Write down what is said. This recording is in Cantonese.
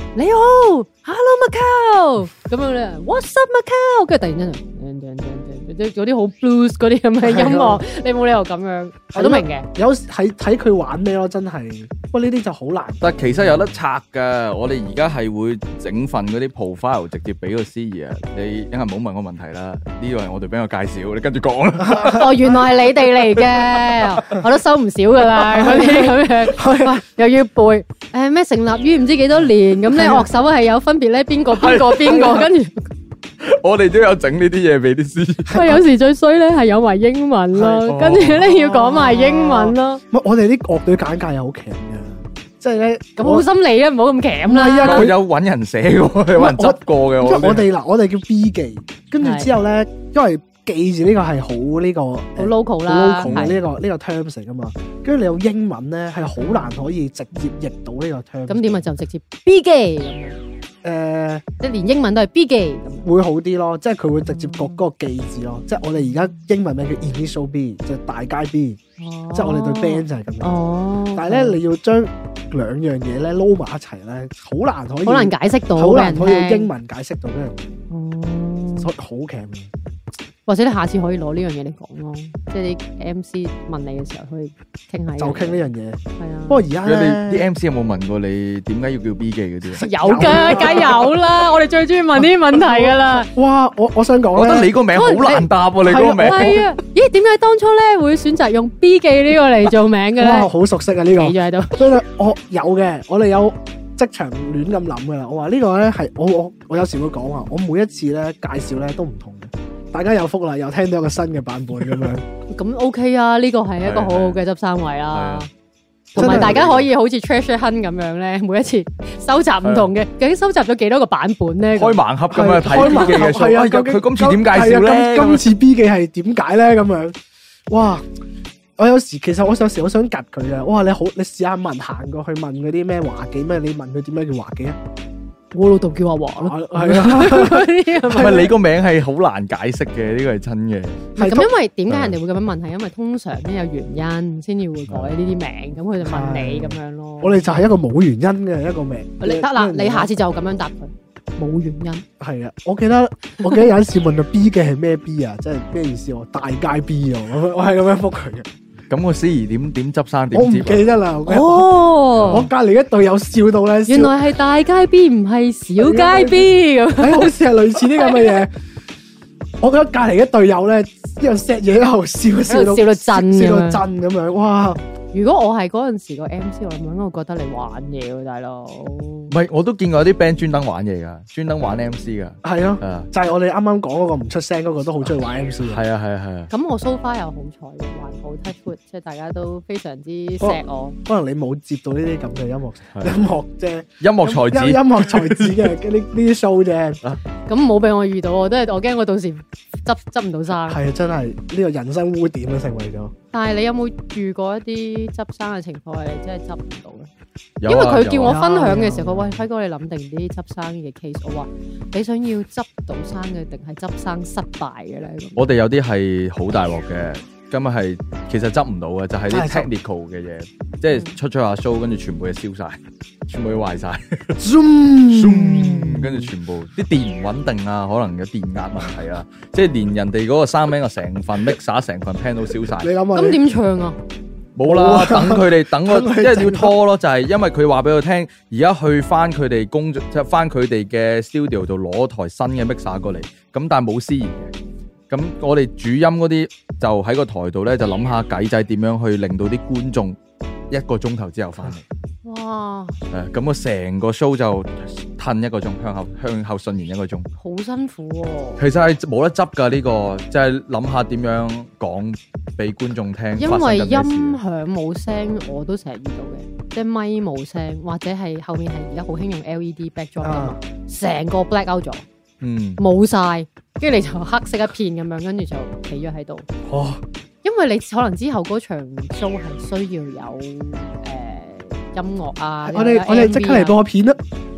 你好，Hello Macau，咁樣咧，What's up Macau？跟住突然間就，嗰啲好 blues 嗰啲咁嘅音樂，你冇理由咁樣，我都明嘅。有時係睇佢玩咩咯，真係。不過呢啲就好難。但其實有得拆㗎，我哋而家係會整份嗰啲 profile 直接俾個司儀啊，你一係唔好問我問題啦，呢個係我哋俾我介紹，你跟住講啦。哦，原來係你哋嚟嘅，我都收唔少 噶啦，嗰啲咁樣，喂又要背，誒咩成立於唔知幾多年，咁咧樂手係有分別咧，邊個邊個邊個，跟住。我哋都有整呢啲嘢俾啲司儀。喂，有時最衰咧係有埋英文係咯哦，跟住咧要講埋英文咯，唔係我哋啲樂隊簡介又好強嘅，即係咧咁我好心理啊，唔好咁鉗唔係啊啦。我有揾人寫嘅喎，有人執過嘅因為我我哋。哋嗱，我哋叫 B 記，跟住之後咧，因為記字呢個係好呢個呃好好 local 啦， local 係嘅呢個呢個 terms 嚟噶嘛，跟住你用英文咧係好難可以直接譯到呢個 terms。呃咁點啊？？就直接 B 機咁樣，誒即係連英文都係 B 機咁樣。會好啲咯，即係佢會直接讀嗰個記字咯，即係我哋而家英文名叫 initial B，就係大街 B，即係我哋對 band 就係咁樣。哦，但係咧，你要將兩樣嘢咧撈埋一齊咧，好難可以好難解釋到，好難可以用英文。文解釋到俾人聽，哦所以好強嘅。或者你下次可以攞呢樣嘢嚟講咯，即係你 MC 問你嘅時候可以傾下。就傾呢樣嘢。係啊不過。而家佢哋咧，啲 MC 有冇問過你點解要叫 B 記嗰啲啊？有㗎，梗有 啦！我哋最中意問呢啲問題㗎啦。哇！我我想我講覺得咧，你個名好難答喎，你嗰個名。係啊，咦？點解當初咧會選擇用 B 記呢個嚟做名嘅哇，咧？好熟悉啊呢企個。咗喺度，所以咧，我有嘅，我哋有職場亂咁諗噶啦。我話呢個咧係我我我有時會講啊話，我每一次咧介紹咧都唔同嘅。大家有福啦，又聽到一個新嘅版本咁 樣。咁 OK 啊！呢個係一個好好嘅執生位係啦啊。同埋真係大家可以好似 Treasure Hunt 咁樣咧， 每一次收集唔同嘅，究竟收集咗幾多個版本咧？開盲盒咁啊，睇 B 記嘅數。係哎啊，呀究竟佢今次點介紹係啊咧？今今次 B 記係點解咧？咁樣，哇！我有時其實我有時好想及佢嘅，哇！你好，你試下問行過去問嗰啲咩華記咩？你問佢點解叫華記啊？我老豆叫阿華咯，係啊，嗰啲咁唔係你個名係好難解釋嘅，呢個係真嘅。係咁因為點解人哋會咁樣問？係因為通常都有原因先至會改呢啲名，咁佢就問你咁樣咯。我哋就係一個冇原因嘅一個名。你得啦，你下次就咁樣答佢。冇原因。係啊，我記得我記得有一次問到 B 嘅係咩 B 啊，即係咩意思喎？大街 B 啊，我我係咁樣覆佢嘅，咁個司儀點點執生我唔點接記啊？得啦。我我哦，隔離一隊友笑到咧，笑原來係大街 B 唔係小街 B 咁。哎，好似係類似啲咁嘅 嘢。我覺得隔離一隊友咧，一路 set 嘢一路笑，笑到 笑到震咁樣笑到震咁樣，哇！如果我係嗰陣時個 MC，我諗我覺得你玩嘢喎，大佬。唔係，我都見過有啲 band 專登玩嘢㗎，專登玩 MC 㗎。係咯，係啊，就係我哋啱啱講嗰個唔出聲嗰個都好中意玩 MC 嘅。係啊，係啊，係啊。咁我 so far 又好彩嘅，還好 touch wood，即係大家都非常之錫我。可能你冇接到呢啲咁嘅音樂係音樂啫，音樂才音音子樂才子 嘅呢呢啲 show 啫，咁冇俾我遇到，我都係我驚我到時執 執唔到生。係啊真係呢個人生污點啊，成為咗。但係你有冇遇過一啲執生嘅情況係你真係執唔到咧？有啊，因為佢叫有我啊有啊分享嘅時候，佢有啊喂輝哥，你諗定啲執生嘅 case，我話你想要執到生嘅定係執生失敗嘅咧？咁我哋有啲係好大鑊嘅，今日係其實執唔到嘅，就係啲真係執 technical 嘅嘢，即係出出下 show，跟住全部嘢燒晒， 全部嘢壞晒。Zoom，跟住全部啲電唔穩定啊，可能有電壓問題啊，即係連人哋嗰個三名個成份 mixer 成份 pan 都燒晒。你諗下咁你，點唱啊？冇啦，冇啊等佢 哋等我，等佢即哋係要拖咯，就係因為佢話俾我聽，而家去翻佢哋工作，即係翻佢哋嘅 studio 度攞台新嘅 mixer 過嚟，咁但係冇司儀嘅。咁我哋主音嗰啲就喺個台度咧，就諗下計仔點樣去令到啲觀眾一個鐘頭之 後翻嚟。哇，誒，咁我成個 show 就褪一個鐘，向後向後順延一個鐘。好辛苦喎！其實係冇得執㗎呢個，即係諗下點樣講俾觀眾聽。因為為啊音響冇聲，我都成日遇到嘅，即係咪冇聲，或者係後面係而家好興用 LED backdrop 啊嘛，成個 black out 咗，嗯，冇晒，跟住你就黑色一片咁樣，跟住就企咗喺度。哦，因為你可能之後嗰場 show 係需要有誒、呃音樂啊，我哋我哋即刻嚟播，播片啦！